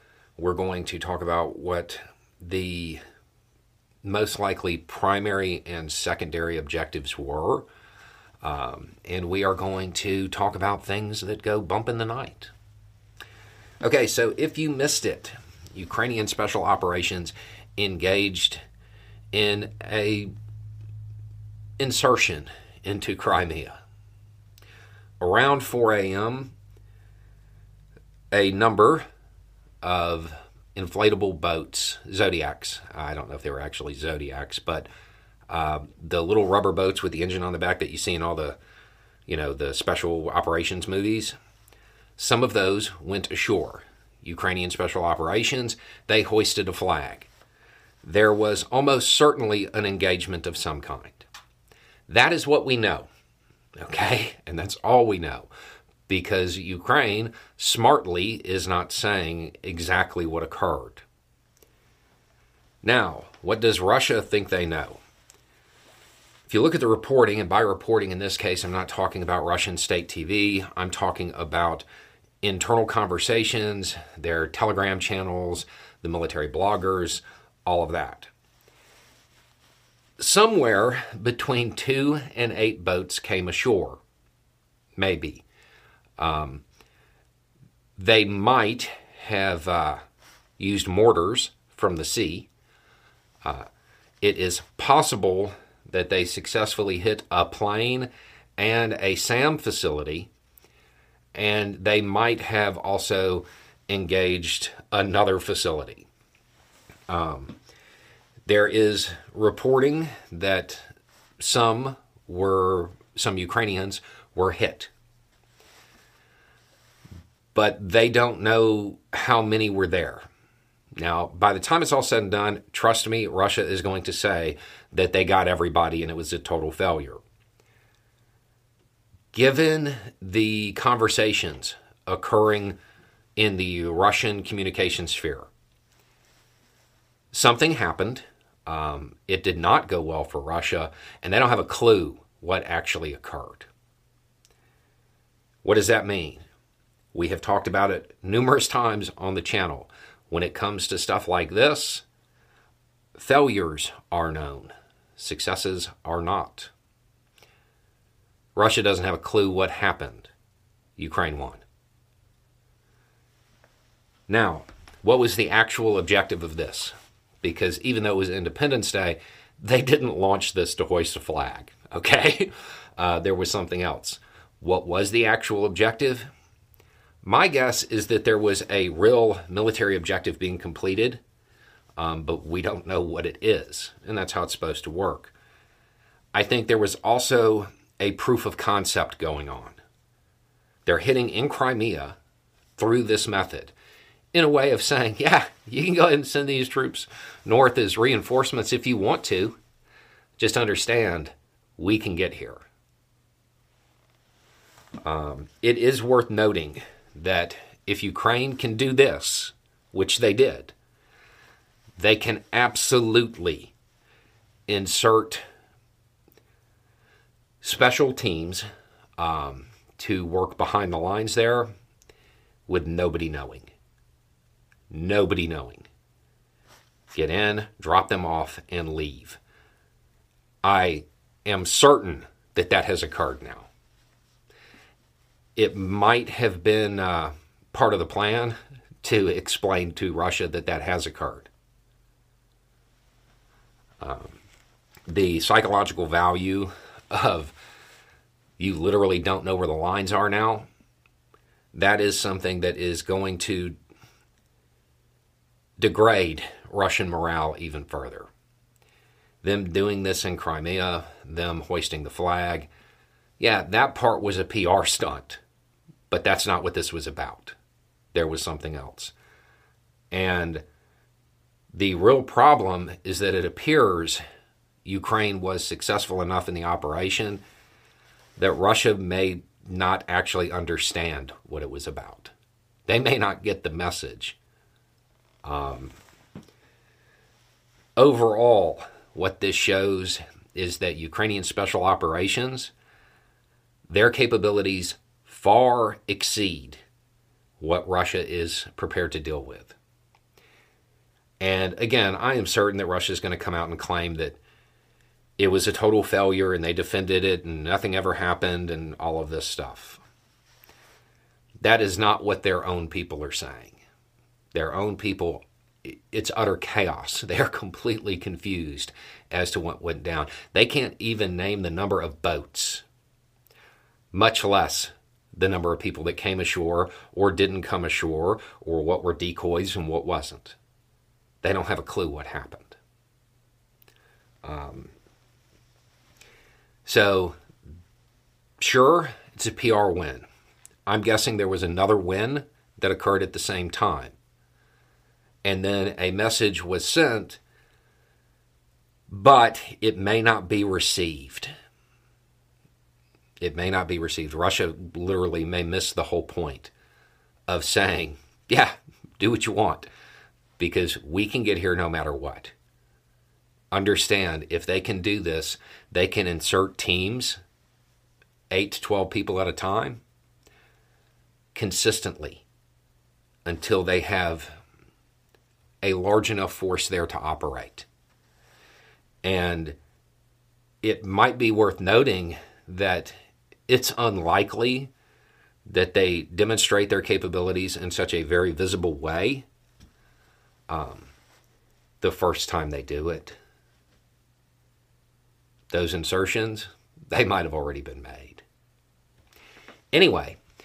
We're going to talk about what the most likely primary and secondary objectives were. Um, and we are going to talk about things that go bump in the night. Okay, so if you missed it, Ukrainian special operations engaged in a insertion into Crimea. Around 4 a.m., a number of inflatable boats, Zodiacs, I don't know if they were actually Zodiacs, but uh, the little rubber boats with the engine on the back that you see in all the, you know, the special operations movies, some of those went ashore. Ukrainian Special Operations, they hoisted a flag. There was almost certainly an engagement of some kind. That is what we know, okay? And that's all we know because Ukraine smartly is not saying exactly what occurred. Now, what does Russia think they know? If you look at the reporting, and by reporting in this case, I'm not talking about Russian state TV, I'm talking about internal conversations, their Telegram channels, the military bloggers, all of that. Somewhere between two and eight boats came ashore, maybe. Um, they might have uh, used mortars from the sea. Uh, it is possible that they successfully hit a plane and a SAM facility and they might have also engaged another facility. Um, there is reporting that some were some Ukrainians were hit, but they don't know how many were there. Now, by the time it's all said and done, trust me, Russia is going to say that they got everybody and it was a total failure given the conversations occurring in the Russian communication sphere, something happened. Um, it did not go well for Russia, and they don't have a clue what actually occurred. What does that mean? We have talked about it numerous times on the channel. When it comes to stuff like this, failures are known, successes are not. Russia doesn't have a clue what happened. Ukraine won. Now, what was the actual objective of this? Because even though it was Independence Day, they didn't launch this to hoist a flag, okay? Uh, there was something else. What was the actual objective? My guess is that there was a real military objective being completed, um, but we don't know what it is, and that's how it's supposed to work. I think there was also a proof of concept going on. They're hitting in Crimea through this method in a way of saying, yeah, you can go ahead and send these troops north as reinforcements if you want to. Just understand, we can get here. Um, it is worth noting that if Ukraine can do this, which they did, they can absolutely insert special teams um, to work behind the lines there with nobody knowing. Nobody knowing. Get in, drop them off, and leave. I am certain that that has occurred now. It might have been uh, part of the plan to explain to Russia that that has occurred. Um, the psychological value of you literally don't know where the lines are now, that is something that is going to degrade Russian morale even further. Them doing this in Crimea, them hoisting the flag, yeah, that part was a PR stunt, but that's not what this was about. There was something else. And the real problem is that it appears Ukraine was successful enough in the operation that Russia may not actually understand what it was about. They may not get the message Um, overall, what this shows is that Ukrainian special operations, their capabilities far exceed what Russia is prepared to deal with. And again, I am certain that Russia is going to come out and claim that it was a total failure and they defended it and nothing ever happened and all of this stuff. That is not what their own people are saying. Their own people, it's utter chaos. They are completely confused as to what went down. They can't even name the number of boats, much less the number of people that came ashore or didn't come ashore or what were decoys and what wasn't. They don't have a clue what happened. Um, so, sure, it's a PR win. I'm guessing there was another win that occurred at the same time. And then a message was sent, but it may not be received. It may not be received. Russia literally may miss the whole point of saying, yeah, do what you want because we can get here no matter what. Understand if they can do this, they can insert teams, 8 to 12 people at a time, consistently until they have a large enough force there to operate. And it might be worth noting that it's unlikely that they demonstrate their capabilities in such a very visible way um, the first time they do it those insertions, they might have already been made. Anyway,